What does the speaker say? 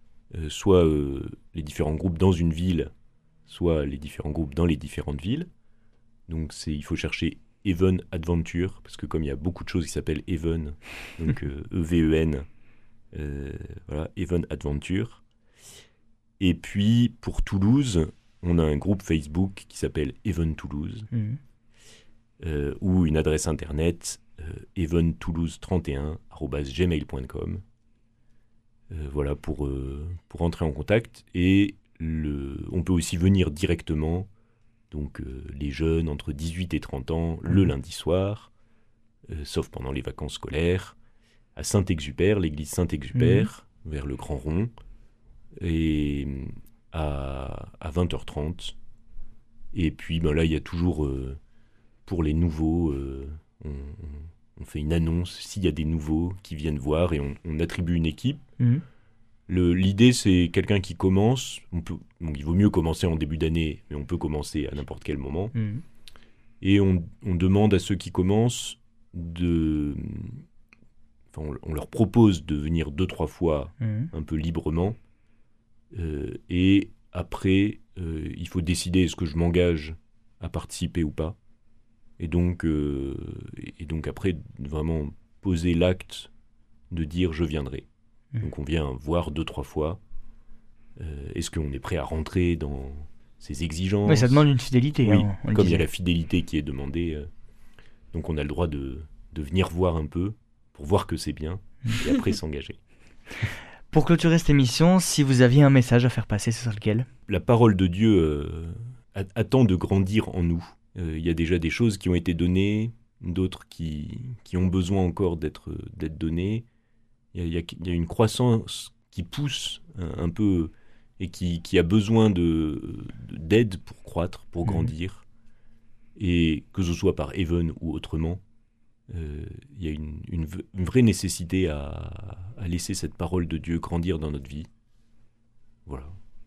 euh, soit euh, les différents groupes dans une ville, soit les différents groupes dans les différentes villes. Donc c'est, il faut chercher Even Adventure, parce que comme il y a beaucoup de choses qui s'appellent Even, donc E-V-E-N, voilà, Even Adventure. Et puis pour Toulouse, on a un groupe Facebook qui s'appelle Even Toulouse, mhm. euh, ou une adresse internet euh, eventoulouse31.gmail.com. Euh, voilà, pour, pour entrer en contact. Et le, on peut aussi venir directement, donc les jeunes entre 18 et 30 ans, le mhm. lundi soir, sauf pendant les vacances scolaires, à Saint-Exupère, l'église Saint-Exupère, mhm. vers le Grand Rond. Et, à, 20h30. Et puis ben là, il y a toujours, euh, pour les nouveaux, euh, on, fait une annonce s'il y a des nouveaux qui viennent voir et on, attribue une équipe. Mhm. L'idée, c'est quelqu'un qui commence. On peut, donc il vaut mieux commencer en début d'année, mais on peut commencer à n'importe quel moment. Mhm. Et on, on demande à ceux qui commencent de. Enfin, on, on leur propose de venir deux, trois fois Mhm. un peu librement. Euh, et après, euh, il faut décider est-ce que je m'engage à participer ou pas. Et donc, euh, et- donc après, vraiment poser l'acte de dire je viendrai. Mhm. Donc on vient voir deux, trois fois. Euh, est-ce qu'on est prêt à rentrer dans ces exigences? Oui, ça demande une fidélité. Oui, hein, comme il y a la fidélité qui est demandée, euh, donc on a le droit de, de venir voir un peu pour voir que c'est bien et après s'engager. Pour clôturer cette émission, si vous aviez un message à faire passer, ce serait lequel? La parole de Dieu euh, attend de grandir en nous. Euh, Il y a déjà des choses qui ont été données, d'autres qui, qui ont besoin encore d'être données. Il y, a, y y une croissance qui pousse un, un peu et qui, qui a besoin de d'aide pour croître, pour Mhm. grandir. Et que ce soit par Even ou autrement, il y a une, vraie nécessité à, à laisser cette parole de Dieu grandir dans notre vie. Voilà.